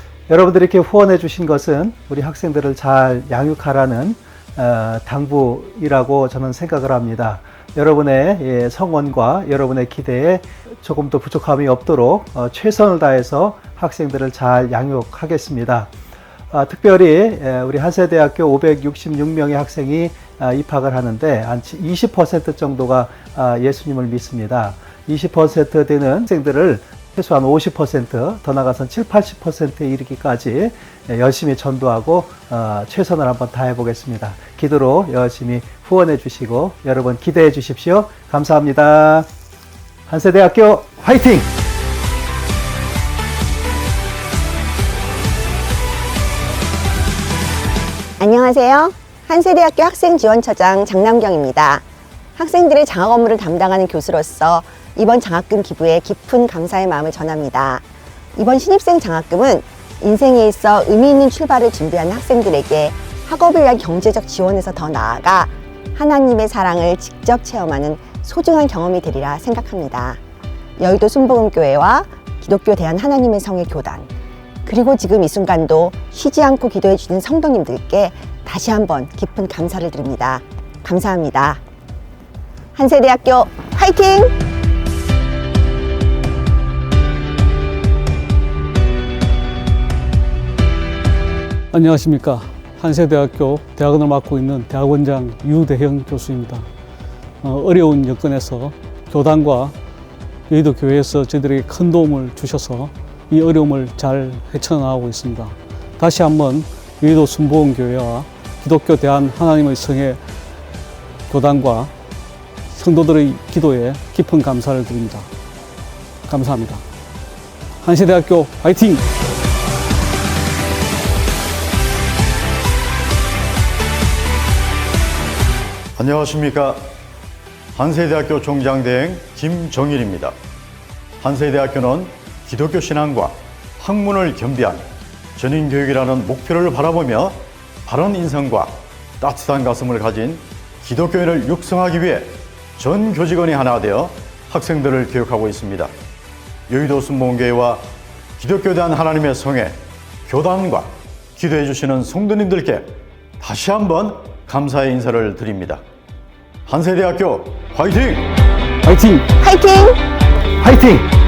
여러분들이 이렇게 후원해 주신 것은 우리 학생들을 잘 양육하라는 어, 당부이라고 저는 생각을 합니다. 여러분의 예, 성원과 여러분의 기대에 조금 더 부족함이 없도록 어, 최선을 다해서 학생들을 잘 양육하겠습니다. 아, 특별히 예, 우리 한세대학교 566명의 학생이 아, 입학을 하는데 한 20% 정도가 아, 예수님을 믿습니다. 20% 되는 학생들을 최소한 50%더 나가선 7, 80%에 이르기까지 예, 열심히 전도하고 어, 최선을 한번 다해 보겠습니다. 기도로 열심히 후원해 주시고 여러분 기대해 주십시오. 감사합니다. 한세대학교 화이팅! 안녕하세요. 한세대학교 학생지원처장 장남경입니다. 학생들의 장학 업무를 담당하는 교수로서 이번 장학금 기부에 깊은 감사의 마음을 전합니다. 이번 신입생 장학금은 인생에 있어 의미 있는 출발을 준비하는 학생들에게 학업을 위한 경제적 지원에서 더 나아가 하나님의 사랑을 직접 체험하는 소중한 경험이 되리라 생각합니다. 여의도 순복음교회와 기독교 대한 하나님의 성의 교단, 그리고 지금 이 순간도 쉬지 않고 기도해 주는 성도님들께 다시 한번 깊은 감사를 드립니다. 감사합니다. 한세대학교 화이팅! 안녕하십니까. 한세대학교 대학원을 맡고 있는 대학원장 유대형 교수입니다. 어, 어려운 여건에서 교단과 여의도 교회에서 저희들에게 큰 도움을 주셔서 이 어려움을 잘 헤쳐나가고 있습니다. 다시 한번 여의도 순복음교회와 기독교 대한 하나님의 성의 교단과 성도들의 기도에 깊은 감사를 드립니다. 감사합니다. 한세대학교 화이팅! 안녕하십니까. 한세대학교 종장대행 김정일입니다. 한세대학교는 기독교 신앙과 학문을 겸비한 전인 교육이라는 목표를 바라보며 바른 인성과 따뜻한 가슴을 가진 기독교인을 육성하기 위해 전 교직원이 하나 되어 학생들을 교육하고 있습니다. 여의도 순복음교회와 기독교 대한 하나님의 성에 교단과 기도해 주시는 성도님들께 다시 한번 감사의 인사를 드립니다. 한세대학교 화이팅! 화이팅! 화이팅! 화이팅!